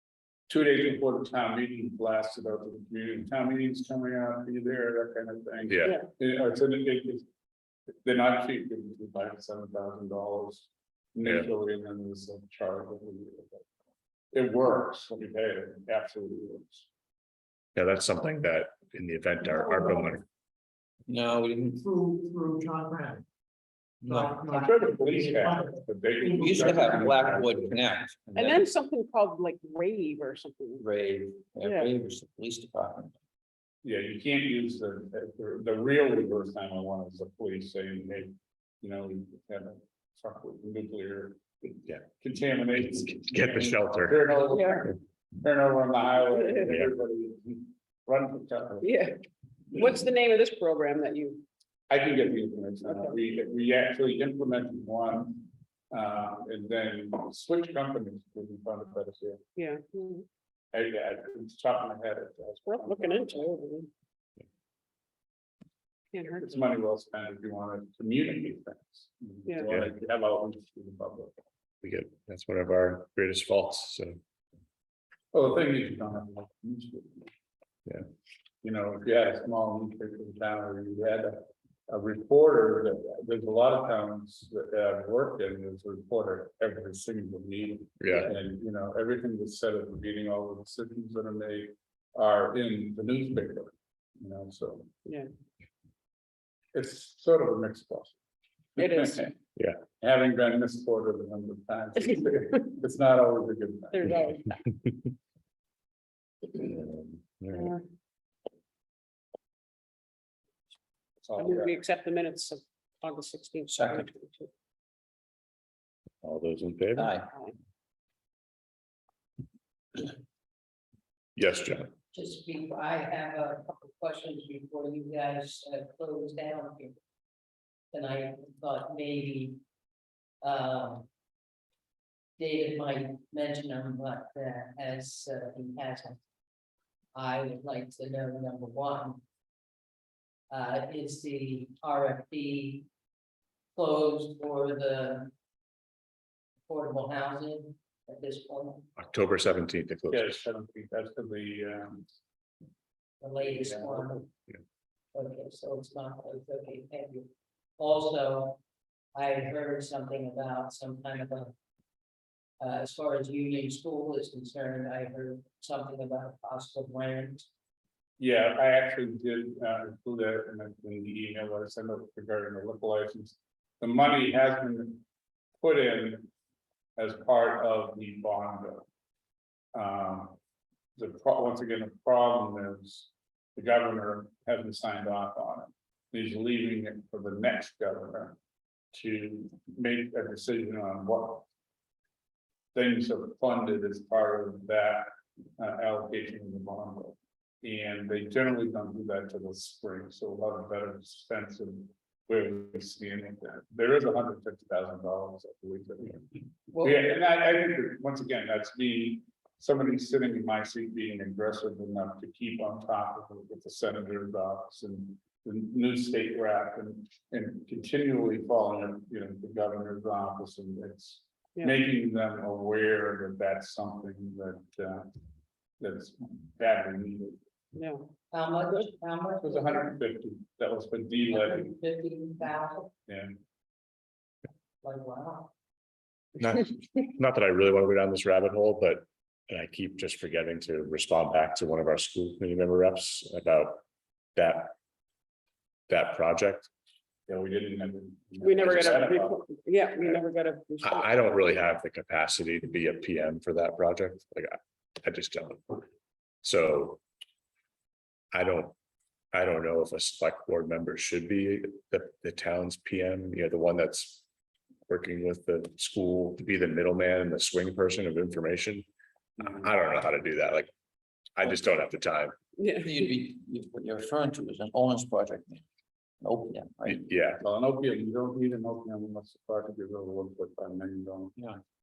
Two days before the town meeting blasted out to the community, town meeting's coming out, be there, that kind of thing. Yeah, Yeah, it's an, it, it's, they're not cheap, they can buy seven thousand dollars. Yeah. Initially, and then there's a charge. that we- It works, when you pay it, it absolutely works. yeah, that's something that in the event our, our building, No, we didn't. Through, through John Brown. No. Not- I'm not- sure the police have, it, but they. We used to have Blackwood Connect. And then something called like rave or something. Rave, yeah, Yeah. Rave was the police department. Yeah, you can't use the, the, the real reverse nine one one is the police saying, hey, you know, we have a truck with nuclear. Yeah. Contamination. get the shelter. Turn Yeah. over, turn over on the highway, and everybody run for cover. Yeah. What's the name of this program that you, I can get the information, Uh, we, we actually implemented one, uh, and then switch companies, because we found a better deal. yeah, hmm, I, I, it's top of my head. it does. we're looking into it. Can't hurt. It's money well spent if you want to communicate things. You Yeah. wanna Have outreach to the public. We get, that's one of our greatest faults, so. Well, the thing is, you don't have. enough newspaper. Yeah. You know, if you had a small newspaper in town, or you had a, a reporter, that, there's a lot of towns that I've worked in, there's a reporter every single meeting. Yeah, And, you know, everything that's said at the meeting, all the decisions that are made are in the newspaper, you know, so. Yeah. It's sort of a mixed bag. It is. Yeah. Having been misquoted a number of times, it's not always a good thing. There's always. Alright, uh, It's all I good. move We accept the minutes of August sixteenth. Second. all those in favor? Aye. Yes, John. Just before, I have a couple of questions before you guys uh, close down here. And I thought maybe, um. David might mention on what uh, has, uh, he hasn't. I would like to know, number one. Uh, is the RFP closed for the affordable housing at this point, October seventeenth, it Yeah, closes. seventeenth, that's to the, um, the latest Yeah. one? Yeah. Okay, so it's not, it's okay, thank you. Also, I heard something about some kind of a. Uh, as far as Union School is concerned, I heard something about cost of land. yeah, I actually did, uh, include that in the, in the email that I sent out regarding the liquor license. The money has been put in as part of the bond bill. Um, the pro, once again, the problem is the governor hasn't signed off on it. He's leaving it for the next governor to make a decision on what things are funded as part of that uh, allocation in the bond bill. And they generally don't do that till the spring, so a lot of better sense of where we stand with that. There is hundred fifty thousand dollars, I believe, that we Well, yeah, and I, I think, that, once again, that's me, somebody sitting in my seat being aggressive enough to keep on top of it with the senator's office and. The new state rep and, and continually following, you know, the governor's office and it's. Yeah. Making them aware that that's something that, uh, that's badly needed. No, How much, how much? It was hundred and fifty, that was for D-levy, Fifty thousand, yeah. like, wow. Not, not that I really want to go down this rabbit hole, but and I keep just forgetting to respond back to one of our school committee member reps about that. That project. Yeah, we didn't. have it. we never It's got a, Senate office. report- yeah, we never got a. response. I, I don't really have the capacity to be a PM for that project, like, I, I just don't. So. I don't, I don't know if a select board member should be the, the town's PM, you know, the one that's. Working with the school to be the middleman and the swing person of information. I don't know how to do that, like, I just don't have the time, Yeah. You'd be, you- what you're referring to is an Owens project. Open, yeah, right? yeah. Well, an opiate, you don't need an opium unless the project is over one point five million dollars. Yeah.